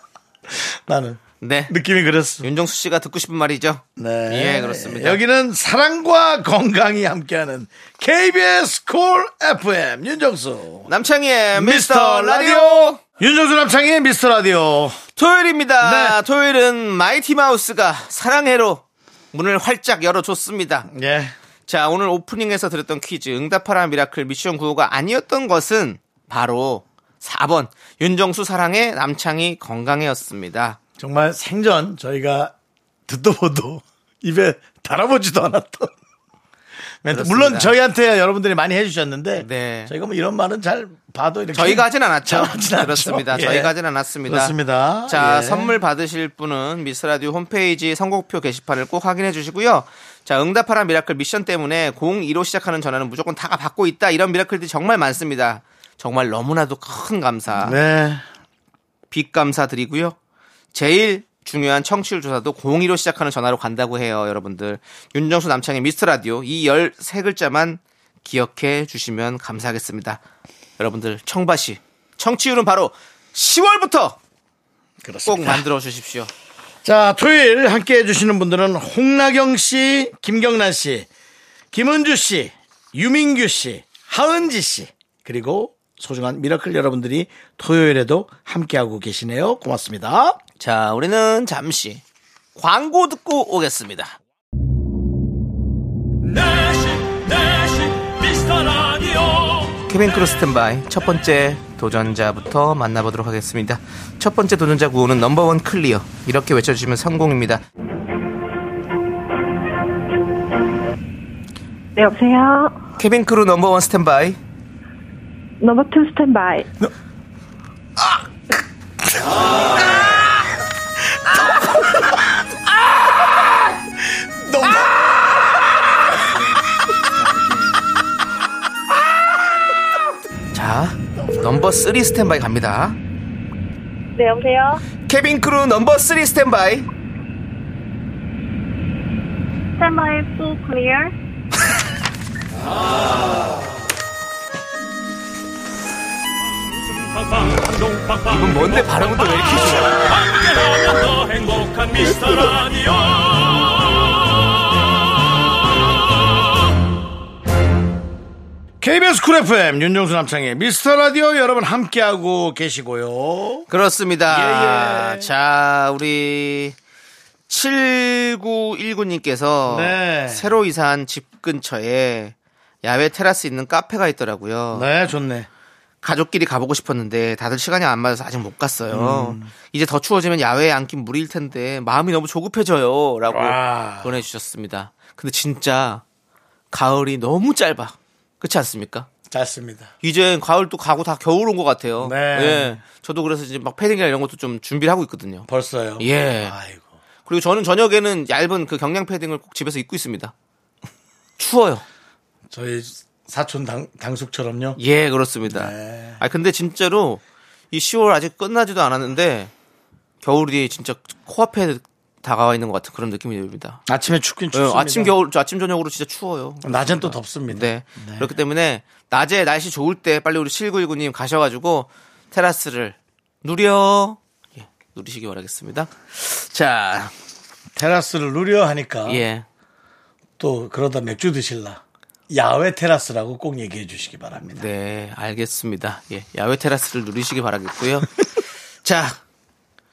나는 네. 느낌이 그랬어 네. 윤정수 씨가 듣고 싶은 말이죠. 예, 그렇습니다. 여기는 사랑과 건강이 함께하는 KBS 콜 FM 윤정수 남창희의 뭐. 미스터 라디오 윤정수 남창희 미스터 라디오 네. 토요일입니다. 토요일은 마이티 마우스가 사랑해로 문을 활짝 열어줬습니다. 예 자, 오늘 오프닝에서 들었던 퀴즈 응답하라 미라클 미션 구호가 아니었던 것은 바로 4번 윤정수 사랑해 남창희 건강해였습니다. 정말 생전 저희가 듣도 보도 입에 달아보지도 않았던 멘트. 그렇습니다. 물론 저희한테 여러분들이 많이 해주셨는데 네. 저희가 뭐 이런 말은 잘 봐도 이렇게 저희가 하진 않았죠. 잘하진 않죠. 그렇습니다. 예. 저희가 하진 않았습니다. 그렇습니다. 자, 예. 선물 받으실 분은 미스라디오 홈페이지 선곡표 게시판을 꼭 확인해 주시고요. 자, 응답하라 미라클 미션 때문에 02로 시작하는 전화는 무조건 다 받고 있다. 이런 미라클들이 정말 많습니다. 정말 너무나도 큰 감사. 네 빚 감사 드리고요. 제일 중요한 청취율 조사도 02로 시작하는 전화로 간다고 해요, 여러분들. 윤정수 남창의 미스터 라디오 이 13글자만 기억해 주시면 감사하겠습니다. 여러분들 청바시 청취율은 바로 10월부터 꼭 그렇습니다. 만들어 주십시오. 자 토요일 함께 해주시는 분들은 홍나경 씨, 김경란 씨, 김은주 씨, 유민규 씨, 하은지 씨 그리고 소중한 미라클 여러분들이 토요일에도 함께하고 계시네요. 고맙습니다. 자, 우리는 잠시 광고 듣고 오겠습니다. 내식 내식 미스터 라디오 케빈 크루 스탠바이 첫 번째 도전자부터 만나보도록 하겠습니다. 첫 번째 도전자 구호는 넘버원 클리어 이렇게 외쳐주시면 성공입니다. 네, 여보세요. 케빈 크루 넘버원 스탠바이 넘버 투 스탠바이. 자 넘버 쓰리 스탠바이 갑니다. 네, 여보세요. 케빈 크루 넘버 쓰리 스탠바이 스탠바이 풀 클리어. 빵빵 감동 빵빵 이분 뭔데 발음은 또 왜 이렇게 좋아? 함께하면 더 행복한 미스터 라디오 KBS 쿨 FM 윤정수 남창의 미스터 라디오 여러분 함께하고 계시고요. 예, 그렇습니다. 자 우리 7919님께서 네. 새로 이사한 집 근처에 야외 테라스 있는 카페가 있더라고요. 네, 좋네. 가족끼리 가보고 싶었는데 다들 시간이 안 맞아서 아직 못 갔어요. 음. 이제 더 추워지면 야외에 앉긴 무리일 텐데 마음이 너무 조급해져요. 라고 아, 와. 보내주셨습니다. 근데 진짜 가을이 너무 짧아. 그렇지 않습니까? 짰습니다. 이제 가을 또 가고 다 겨울 온 것 같아요. 네. 예. 저도 그래서 이제 막 패딩이나 이런 것도 좀 준비를 하고 있거든요. 벌써요. 예. 아이고. 그리고 저는 저녁에는 얇은 그 경량 패딩을 꼭 집에서 입고 있습니다. 추워요. 저희 사촌 당, 당숙처럼요. 예, 그렇습니다. 네. 아 근데 진짜로 이 10월 아직 끝나지도 않았는데 겨울이 진짜 코앞에 다가와 있는 것 같은 그런 느낌이 듭니다. 어, 아침에 춥긴 예, 춥습니다. 아침 겨울, 저 아침 저녁으로 진짜 추워요. 낮엔 또 덥습니다. 네. 그렇기 때문에 낮에 날씨 좋을 때 빨리 우리 7919님 가셔가지고 테라스를 누려 예, 누리시기 바라겠습니다. 자, 테라스를 누려 하니까 예. 또 그러다 맥주 드실라. 야외 테라스라고 꼭 얘기해 주시기 바랍니다. 네, 알겠습니다. 예, 야외 테라스를 누리시기 바라겠고요. 자,